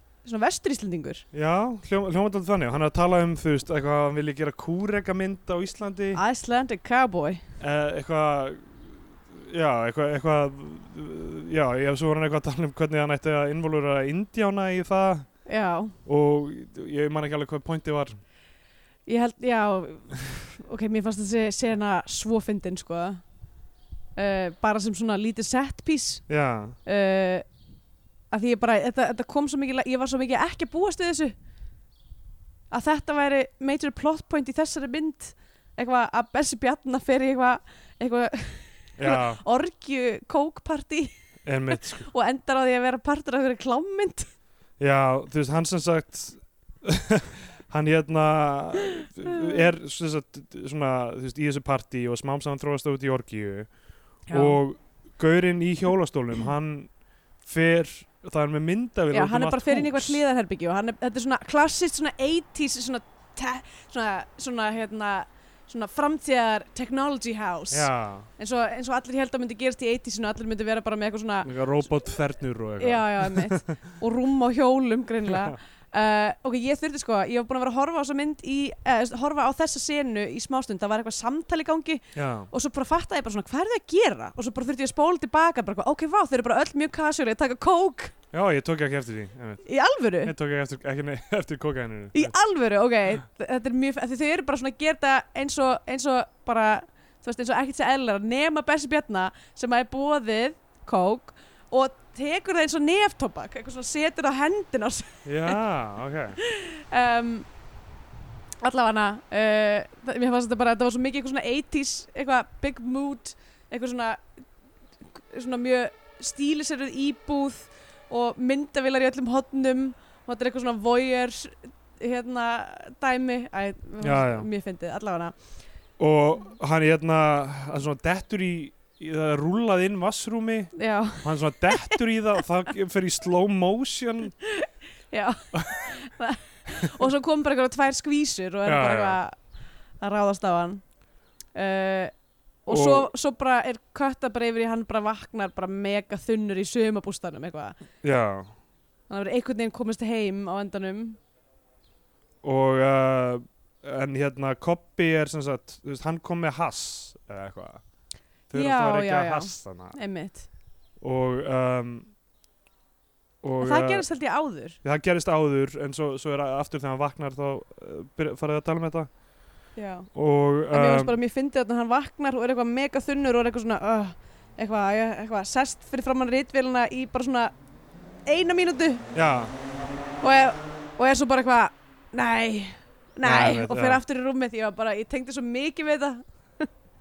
svona vesturíslendingur Já, hljó, hljómaðan þannig, hann er að tala um þú veist, eitthvað að hann vilji gera kúrekamynd á Íslandi Icelandic cowboy Eh, eitthvað já, eitthvað, eitthvað já, ég svo var hann eitthvað að tala um hvernig hann ætti að involvera indjána í það Já, og ég man ekki alveg hvað pointi var ég held, já ok, mér fannst þessi sena svo fyndin sko uh, bara sem svona lítið set piece já, uh, að því ég bara þetta, þetta kom svo mikið, ég var svo mikið ekki að búast við þessu að þetta væri major plot point í þessari mynd eitthvað að Bessi Bjarna fer í eitthvað eitthvað já, orgju kókparti einmitt sko. og endar á því að vera partur af hverju klámynd já, þú veist, hann sem sagt hann hérna er sem sagt, svona, þú veist, í þessu partí og smám saman þróast það út í orgíu og gaurinn í hjólastólum hann fer, það er með myndavél Já, út um hann er allt bara fyrir inn í hús. eitthvað hliðarherbyggi og hann er, þetta er svona klassist svona 80s svona, te, svona, svona, hérna, svona framtíðar technology house já, eins og, eins og allir held að myndi gerast í 80s og allir myndi vera bara með eitthvað svona eitthvað robotþernur og já, eitthvað já, einmitt, og rúm á hjólum greinlega Uh, ok, ég þurfti sko, ég var búin að vera að horfa á þessa mynd í, uh, horfa á þessa senu í smástund, það var eitthvað samtali í gangi Já. og svo bara fattaði ég bara svona, hvað er það að gera? Og svo bara þurfti ég að spóla tilbaka, bara ok, vá, þau eru bara öll mjög casual, ég taka kók Já, ég tók ekki eftir því. einmitt. í alvöru, Ég tók ekki eftir, ekki ne- eftir kokaininu. í alvöru, ok, þetta er mjög, af því þau eru bara svona að gera þetta eins og, eins og bara, þú veist, eins og ekkert sér eðlar, nema Bessi Bjarna sem að er bóðið kók og tekur það eins og neftobak, eitthvað svona setur það á hendin á sér. Já, ok. um, allavega uh, það- mér fannst þetta bara, þetta var svo mikið eitthvað svona 80s, eitthvað big mood eitthvað svona svona mjög stíliserið íbúð og myndavilar í öllum hodnum og þetta er eitthvað svona voyeur hérna dæmi Æ, mér Já, fannst já. mjög fyndið, allavega Og hann hérna, hann svona dettur í, í það er rúllað inn vassrúmi, já, hann svona dettur í það, það fer í slow motion. já og svo kom bara eitthvað tvær skvísur og er Já, bara já. eitthvað að ráðast á hann uh, og, Og- svo, svo bara er kötta bara yfir í hann bara vaknar bara mega þunnur í sömabústanum eitthvað Já. þannig að verið einhvern veginn komist heim á endanum Og, uh, en hérna, Koppi er sem sagt, þú veist, hann kom með hass eða eitthvað. Þau eru Já, alltaf að já, já. reykja hass þannig. einmitt og, um, og og það uh, gerist held ég áður já, það gerist áður en svo, svo er aftur þegar hann vaknar þá uh, byrja- farið að tala um þetta já og en mér varst um, bara mjög fyndið að hann vaknar og er eitthvað mega þunnur og er eitthvað svona uh, eitthvað, ég- eitthvað sest fyrir framann rítvélina í bara svona eina mínútu já, og er, og er svo bara eitthvað nei, Nei, nei, einmitt, og fyrir já. aftur í rúmið ég var bara, ég tengdi svo mikið við það